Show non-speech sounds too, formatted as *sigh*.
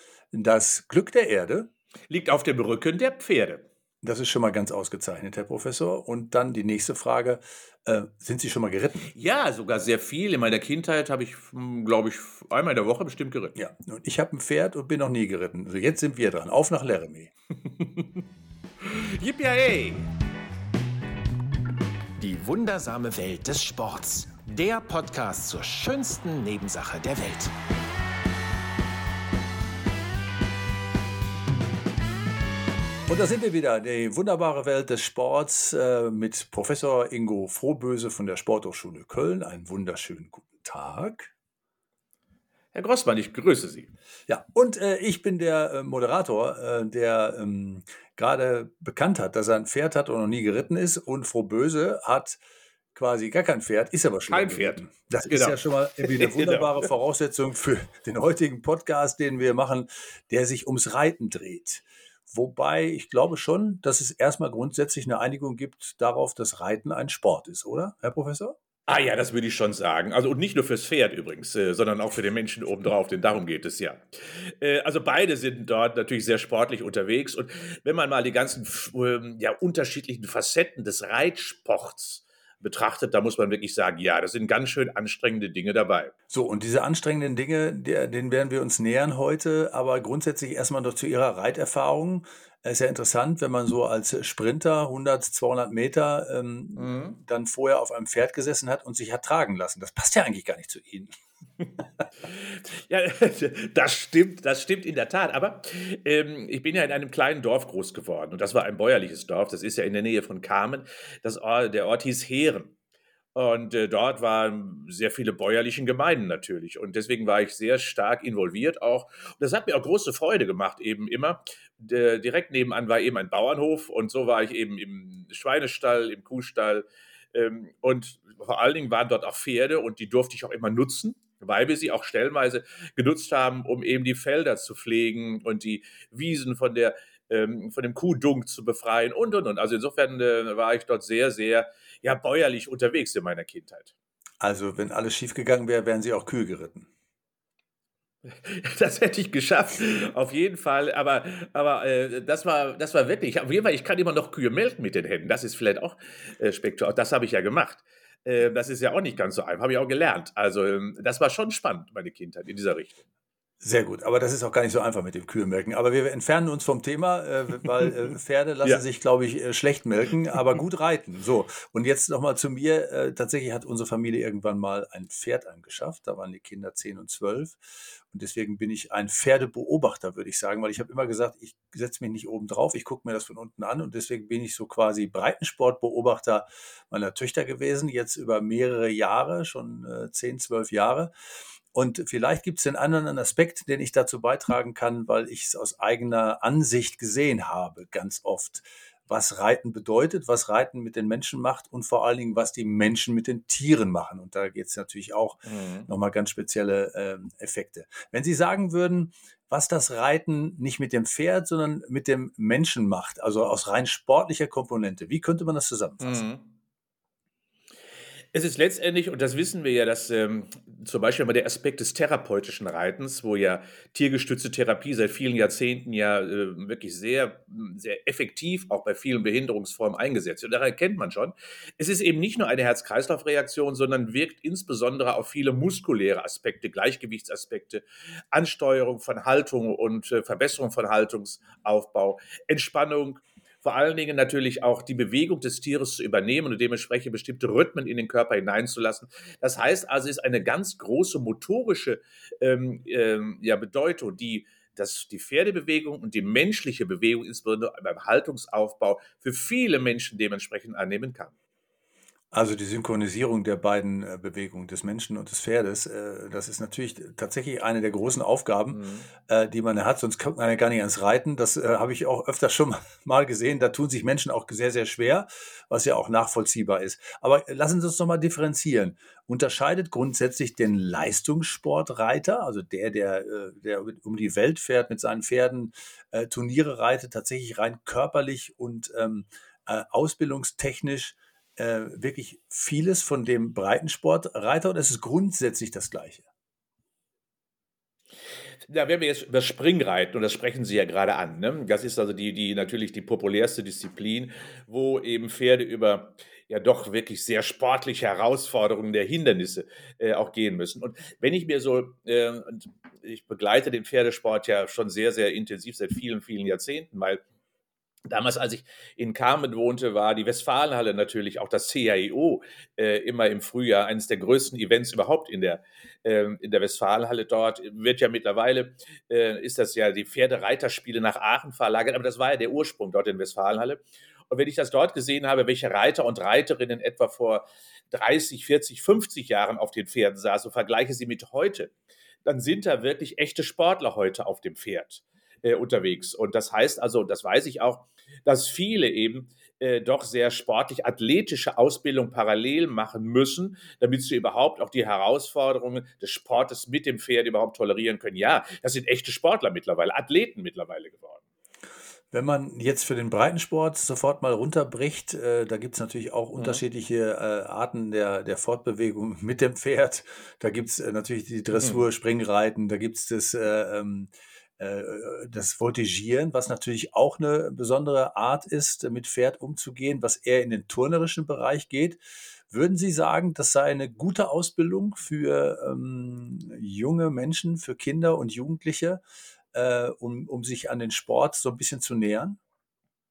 Das Glück der Erde Liegt auf dem Rücken der Pferde. Das ist schon mal ganz ausgezeichnet, Herr Professor. Und dann die nächste Frage. Äh, sind Sie schon mal geritten? Ja, sogar sehr viel. In meiner Kindheit habe ich, glaube ich, einmal in der Woche bestimmt geritten. Ja, und ich habe ein Pferd und bin noch nie geritten. Also jetzt sind wir dran. Auf nach Laramie. *laughs* Yippie! Die wundersame Welt des Sports. Der Podcast zur schönsten Nebensache der Welt. Und da sind wir wieder, die wunderbare Welt des Sports äh, mit Professor Ingo Frohböse von der Sporthochschule Köln. Einen wunderschönen guten Tag. Herr Grossmann, ich grüße Sie. Ja, und äh, ich bin der äh, Moderator, äh, der ähm, gerade bekannt hat, dass er ein Pferd hat und noch nie geritten ist. Und Frohböse hat quasi gar kein Pferd, ist aber schon Kein Pferd. Das Genau. ist ja schon mal irgendwie eine *laughs* Genau. wunderbare Voraussetzung für den heutigen Podcast, den wir machen, der sich ums Reiten dreht. Wobei ich glaube schon, dass es erstmal grundsätzlich eine Einigung gibt darauf, dass Reiten ein Sport ist, oder, Herr Professor? Ah ja, das würde ich schon sagen. Also und nicht nur fürs Pferd übrigens, äh, sondern auch für den Menschen obendrauf, denn darum geht es ja. Äh, also beide sind dort natürlich sehr sportlich unterwegs und wenn man mal die ganzen ähm, ja, unterschiedlichen Facetten des Reitsports betrachtet, da muss man wirklich sagen, ja, das sind ganz schön anstrengende Dinge dabei. So, und diese anstrengenden Dinge, der, denen werden wir uns nähern heute, aber grundsätzlich erstmal noch zu Ihrer Reiterfahrung. Es ist ja interessant, wenn man so als Sprinter 100, 200 Meter ähm, Mhm. dann vorher auf einem Pferd gesessen hat und sich hat tragen lassen. Das passt ja eigentlich gar nicht zu Ihnen. *laughs* Ja, *laughs* das stimmt, das stimmt in der Tat. Aber ähm, ich bin ja in einem kleinen Dorf groß geworden und das war ein bäuerliches Dorf. Das ist ja in der Nähe von Kamen. Das Ort, der Ort hieß Heeren. Und äh, dort waren sehr viele bäuerlichen Gemeinden natürlich. Und deswegen war ich sehr stark involviert auch. Und das hat mir auch große Freude gemacht, eben immer. Der, direkt nebenan war eben ein Bauernhof und so war ich eben im Schweinestall, im Kuhstall. Ähm, und vor allen Dingen waren dort auch Pferde und die durfte ich auch immer nutzen, weil wir sie auch stellenweise genutzt haben, um eben die Felder zu pflegen und die Wiesen von der ähm, von dem Kuhdunk zu befreien und und und. Also insofern äh, war ich dort sehr, sehr ja, bäuerlich unterwegs in meiner Kindheit. Also, wenn alles schiefgegangen wäre, wären Sie auch Kühe geritten. *laughs* Das hätte ich geschafft, auf jeden Fall. Aber, aber äh, das, war, das war wirklich, auf jeden Fall, ich kann immer noch Kühe melken mit den Händen. Das ist vielleicht auch äh, spektakulär. Das habe ich ja gemacht. Äh, das ist ja auch nicht ganz so einfach, habe ich auch gelernt. Also ähm, das war schon spannend, meine Kindheit in dieser Richtung. Sehr gut, aber das ist auch gar nicht so einfach mit dem Kühemelken. Aber wir entfernen uns vom Thema, äh, weil äh, Pferde lassen *laughs* Ja. sich, glaube ich, äh, schlecht melken, aber gut reiten. So, und jetzt nochmal zu mir. Äh, tatsächlich hat unsere Familie irgendwann mal ein Pferd angeschafft. Da waren die Kinder 10 und 12. Und deswegen bin ich ein Pferdebeobachter, würde ich sagen, weil ich habe immer gesagt, ich setze mich nicht oben drauf, ich gucke mir das von unten an. Und deswegen bin ich so quasi Breitensportbeobachter meiner Töchter gewesen, jetzt über mehrere Jahre, schon äh, 10, 12 Jahre. Und vielleicht gibt es den anderen Aspekt, den ich dazu beitragen kann, weil ich es aus eigener Ansicht gesehen habe, ganz oft, was Reiten bedeutet, was Reiten mit den Menschen macht und vor allen Dingen, was die Menschen mit den Tieren machen. Und da geht es natürlich auch nochmal ganz spezielle ähm, Effekte. Wenn Sie sagen würden, was das Reiten nicht mit dem Pferd, sondern mit dem Menschen macht, also aus rein sportlicher Komponente, wie könnte man das zusammenfassen? Mhm. Es ist letztendlich, und das wissen wir ja, dass ähm, zum Beispiel mal der Aspekt des therapeutischen Reitens, wo ja tiergestützte Therapie seit vielen Jahrzehnten ja äh, wirklich sehr, sehr effektiv auch bei vielen Behinderungsformen eingesetzt wird. Daran erkennt man schon, es ist eben nicht nur eine Herz-Kreislauf-Reaktion, sondern wirkt insbesondere auf viele muskuläre Aspekte, Gleichgewichtsaspekte, Ansteuerung von Haltung und äh, Verbesserung von Haltungsaufbau, Entspannung, vor allen Dingen natürlich auch die Bewegung des Tieres zu übernehmen und dementsprechend bestimmte Rhythmen in den Körper hineinzulassen. Das heißt also, es ist eine ganz große motorische ähm, ähm, ja, Bedeutung, die dass die Pferdebewegung und die menschliche Bewegung, insbesondere beim Haltungsaufbau, für viele Menschen dementsprechend annehmen kann. Also die Synchronisierung der beiden äh, Bewegungen des Menschen und des Pferdes, äh, das ist natürlich tatsächlich eine der großen Aufgaben, Mhm. äh, die man hat. Sonst kommt man ja gar nicht ans Reiten. Das habe ich auch öfter schon *laughs* mal gesehen. Da tun sich Menschen auch sehr, sehr schwer, was ja auch nachvollziehbar ist. Aber lassen Sie uns noch mal differenzieren. Unterscheidet grundsätzlich den Leistungssportreiter, also der, der, der um die Welt fährt mit seinen Pferden, Turniere reitet, tatsächlich rein körperlich und ähm, äh, ausbildungstechnisch äh, wirklich vieles von dem Breitensportreiter oder ist es grundsätzlich das Gleiche? Ja, wenn wir jetzt über Springreiten, und das sprechen Sie ja gerade an, ne? das ist also die, die natürlich die populärste Disziplin, wo eben Pferde über ja doch wirklich sehr sportliche Herausforderungen der Hindernisse äh, auch gehen müssen. Und wenn ich mir so, äh, ich begleite den Pferdesport ja schon sehr, sehr intensiv seit vielen, vielen Jahrzehnten, weil Damals, als ich in Carmen wohnte, war die Westfalenhalle natürlich auch das CIO äh, immer im Frühjahr eines der größten Events überhaupt in der, äh, in der Westfalenhalle. Dort wird ja mittlerweile, äh, ist das ja die Pferdereiterspiele nach Aachen verlagert, aber das war ja der Ursprung dort in Westfalenhalle. Und wenn ich das dort gesehen habe, welche Reiter und Reiterinnen etwa vor 30, 40, 50 Jahren auf den Pferden saßen und vergleiche sie mit heute, dann sind da wirklich echte Sportler heute auf dem Pferd äh, unterwegs. Und das heißt also, das weiß ich auch, dass viele eben äh, doch sehr sportlich athletische Ausbildung parallel machen müssen, damit sie überhaupt auch die Herausforderungen des Sportes mit dem Pferd überhaupt tolerieren können. Ja, das sind echte Sportler mittlerweile, Athleten mittlerweile geworden. Wenn man jetzt für den Breitensport sofort mal runterbricht, äh, da gibt es natürlich auch mhm. unterschiedliche äh, Arten der, der Fortbewegung *laughs* mit dem Pferd. Da gibt es äh, natürlich die Dressur, mhm. Springreiten, da gibt es das äh, ähm, äh, das Voltigieren, was natürlich auch eine besondere Art ist, mit Pferd umzugehen, was eher in den turnerischen Bereich geht. Würden Sie sagen, das sei eine gute Ausbildung für ähm, junge Menschen, für Kinder und Jugendliche, äh, um, um sich an den Sport so ein bisschen zu nähern?